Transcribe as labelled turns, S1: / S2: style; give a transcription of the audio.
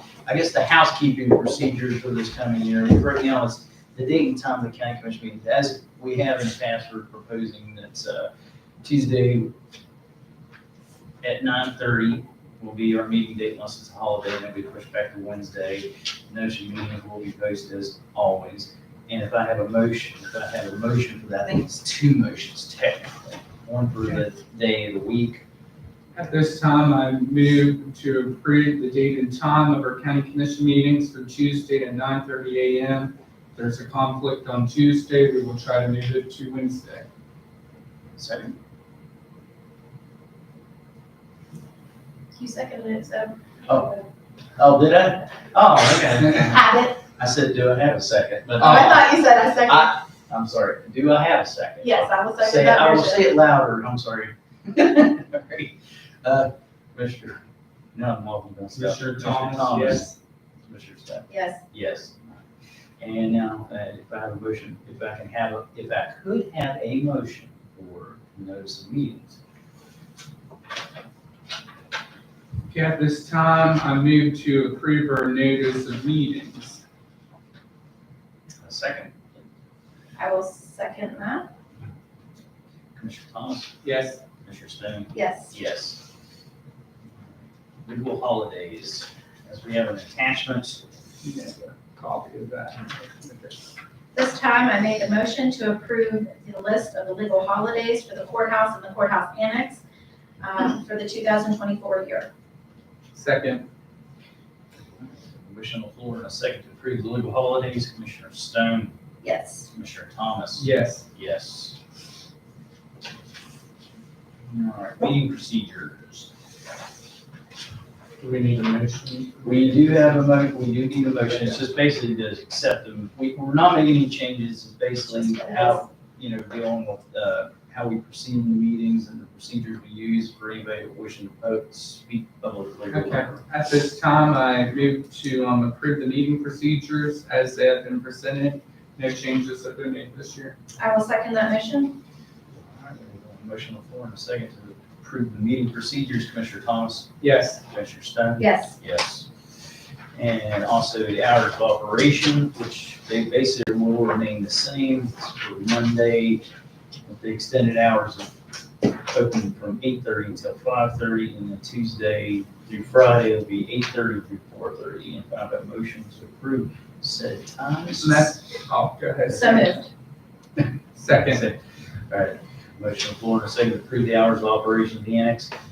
S1: I guess, the housekeeping procedures for this coming year. Right now, it's the date and time of the county commission meetings. As we have in the past, we're proposing that, uh, Tuesday at nine thirty will be our meeting date unless it's a holiday, and it'll be pushed back to Wednesday. Notion meetings will be posted as always. And if I have a motion, if I have a motion for that, I think it's two motions technically. One for the day of the week,
S2: At this time, I move to approve the date and time of our county commission meetings for Tuesday at nine thirty AM. If There's a conflict on Tuesday, we will try to move it to Wednesday.
S1: Second.
S3: You seconded it, so.
S1: Oh. Oh, did I? Oh, okay.
S3: Have it.
S1: I said, do I have a second? But
S3: Oh, I thought you said I seconded.
S1: I, I'm sorry. Do I have a second?
S3: Yes, I will
S1: Say,
S3: second
S1: I
S3: that
S1: will say
S3: version.
S1: it louder. I'm sorry. Alright. Uh, Mr. No, I'm walking down. stuff.
S2: Mr.
S1: Mr.
S2: Thomas, yes.
S1: Mr. Stubbs.
S3: Yes,
S1: Yes. And now, uh, if I have a motion, if I can have, a if I could have a motion for notice of meetings.
S2: Okay, at this time, I move to approve our notice of meetings.
S1: A second,
S3: I will second that.
S1: Commissioner Thomas,
S2: Yes.
S1: Commissioner Stone.
S3: Yes.
S1: Yes. Legal holidays, as we have an attachment.
S2: Copy of that.
S3: This time I made a motion to approve the list of the legal holidays for the courthouse and the courthouse annex um, for the 2024 year.
S2: Second,
S1: Motion on the floor and a second to approve the legal holidays. Commissioner Stone,
S3: Yes.
S1: Commissioner Thomas.
S2: yes.
S1: Yes. All right, meeting procedures.
S2: Do we need a motion?
S1: We do have a mo, we do need a motion. It's just basically to accept them. We, we're not making any changes. It's basically how, you know, dealing with, uh, how we proceed in the meetings and the procedures we use for anybody wishing to vote, speak publicly. or
S2: Okay,
S1: whatever.
S2: at this time, I move to um, approve the meeting procedures as they have been presented. No changes have been made this year.
S3: I will second that motion.
S1: All right, we have a Motion on the floor and a second to approve the meeting procedures, Commissioner Thomas,
S2: Yes,
S1: Commissioner Stone.
S3: Yes.
S1: Yes. And also the hours of operation, which they basically will remain the same for Monday, with the extended hours of open from eight thirty until five thirty, and then Tuesday through Friday it'll be eight thirty through four thirty. And if I have a motion to approve said times.
S2: and that's, oh, go ahead.
S3: So moved.
S2: Second,
S1: All right, motion on the floor and a second to approve the hours of operation of the annex.